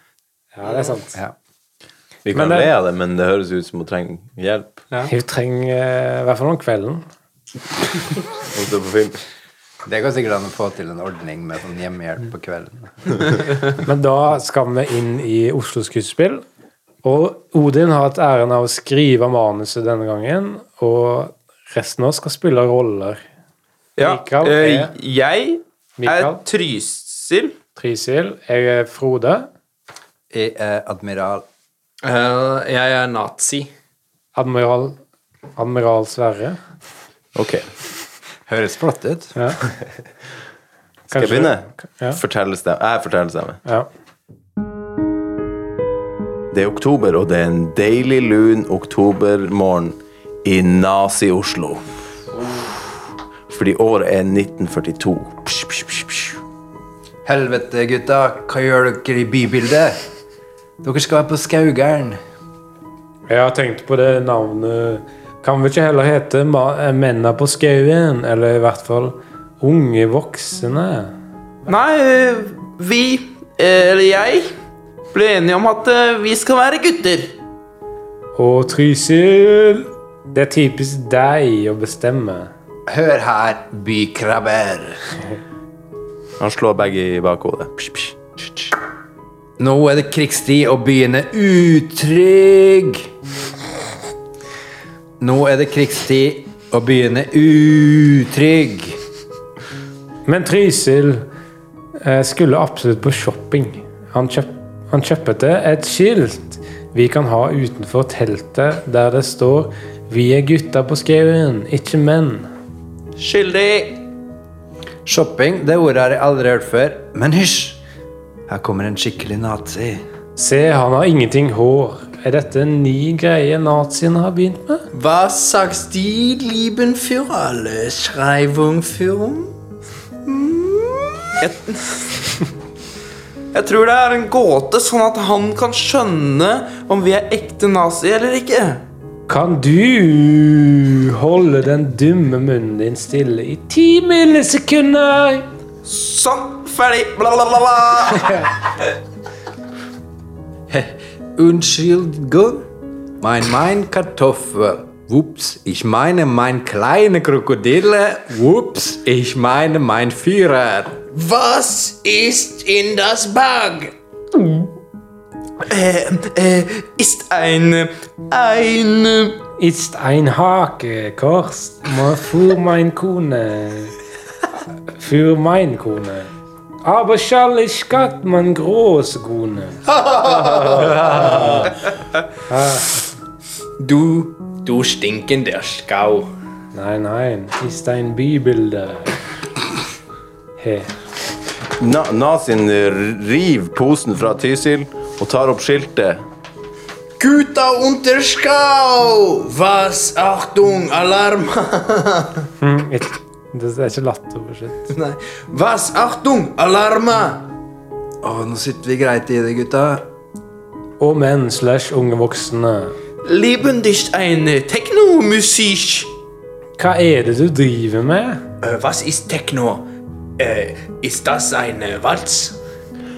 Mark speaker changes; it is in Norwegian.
Speaker 1: Ja, det er sant.
Speaker 2: Ja.
Speaker 3: Vi kan
Speaker 1: Men det-
Speaker 3: le av det, men det høres ut som hun trenger hjelp.
Speaker 1: Hun trenger eh, i hvert fall om kvelden.
Speaker 3: Også på film.
Speaker 2: Det går sikkert an å få til en ordning med sånn hjemmehjelp på kvelden.
Speaker 1: Men da skal vi inn i Oslo Skuespill. Og Odin har hatt æren av å skrive manuset denne gangen, og resten av oss skal spille roller.
Speaker 4: Ja.
Speaker 1: Mikael
Speaker 4: eh,
Speaker 1: er-
Speaker 4: jeg er
Speaker 1: Mikael?
Speaker 4: Trysil.
Speaker 1: Trysil, jeg er Frode.
Speaker 2: Jeg er admiral.
Speaker 5: Eh, jeg er nazi.
Speaker 1: Admiral, Admiral Sverre.
Speaker 3: Ok,
Speaker 2: Høres flott ut.
Speaker 1: Ja.
Speaker 3: skal jeg begynne?
Speaker 1: Ja.
Speaker 3: Fortellestemme. Jeg er fortellestemme.
Speaker 1: Ja.
Speaker 3: Det er oktober, og det er en deilig lun oktobermorgen i Nazi-Oslo. Fordi året er 1942. Psh, psh, psh, psh.
Speaker 2: Helvete, gutta. Hva gjør dere i bybildet? Dere skal være på Skaugern.
Speaker 1: Jeg har tenkt på det navnet Kan vi ikke heller hete Ma- eh, Menna på skauen? Eller i hvert fall Unge voksne.
Speaker 4: Nei, eh, vi, eh, eller jeg, ble enige om at eh, vi skal være gutter.
Speaker 1: Og Trysil Det er typisk deg å bestemme.
Speaker 2: Hør her, bykrabber.
Speaker 3: Han slår begge i bakhodet. Psh, psh.
Speaker 2: Nå er det krigstid, og byen er utrygg. Nå er det krigstid, og byen er utrygg.
Speaker 1: Men Trysil eh, skulle absolutt på shopping. Han, kjøp, han kjøpte et skilt vi kan ha utenfor teltet der det står 'Vi er gutta på skauen, ikke menn'.
Speaker 4: Skyldig.
Speaker 2: Shopping, det ordet har jeg aldri hørt før. Men hysj! Her kommer en skikkelig nazi.
Speaker 1: Se, han har ingenting hår. Er dette en ny greie nazien har begynt med?
Speaker 5: Hva sagst de, lieben für alle Schreibung für
Speaker 4: Jeg, jeg tror det er en gåte, sånn at han kan skjønne om vi er ekte nazi eller ikke.
Speaker 1: Kan du holde den dumme munnen din stille i ti millisekunder?
Speaker 4: Sånn, ferdig, bla, bla, bla, bla.
Speaker 2: Unnskyld, mein mein Kartoffel. Whoops, ich meine mein kleine Krokodille. Whoops, ich meine mein Führer.
Speaker 5: Was ist in das Bag?
Speaker 4: Eh, eh, ist ein ein
Speaker 1: Ist ein hakekors ma- für mein Kone. Für mein Kone. Aber schall ich gatt man groß Kone.
Speaker 5: Du, du stinkender Skau.
Speaker 1: Nein, nein, ist ein Bibel. He.
Speaker 3: Na, Nazin river posen fra Tysil og tar opp skiltet.
Speaker 5: Guta unter Skau! Was? Achtung, Alarm!
Speaker 1: Det er ikke latter. for shit.
Speaker 5: Nei. Was? Achtung, Alarma! Å, nå sitter vi greit i det, gutta.
Speaker 1: Og menn slash unge voksne.
Speaker 4: Leben dich eine Techno-Musik.
Speaker 1: Hva er det du driver med?
Speaker 5: Äh, was ist Techno? Äh, ist das ein äh, Walz?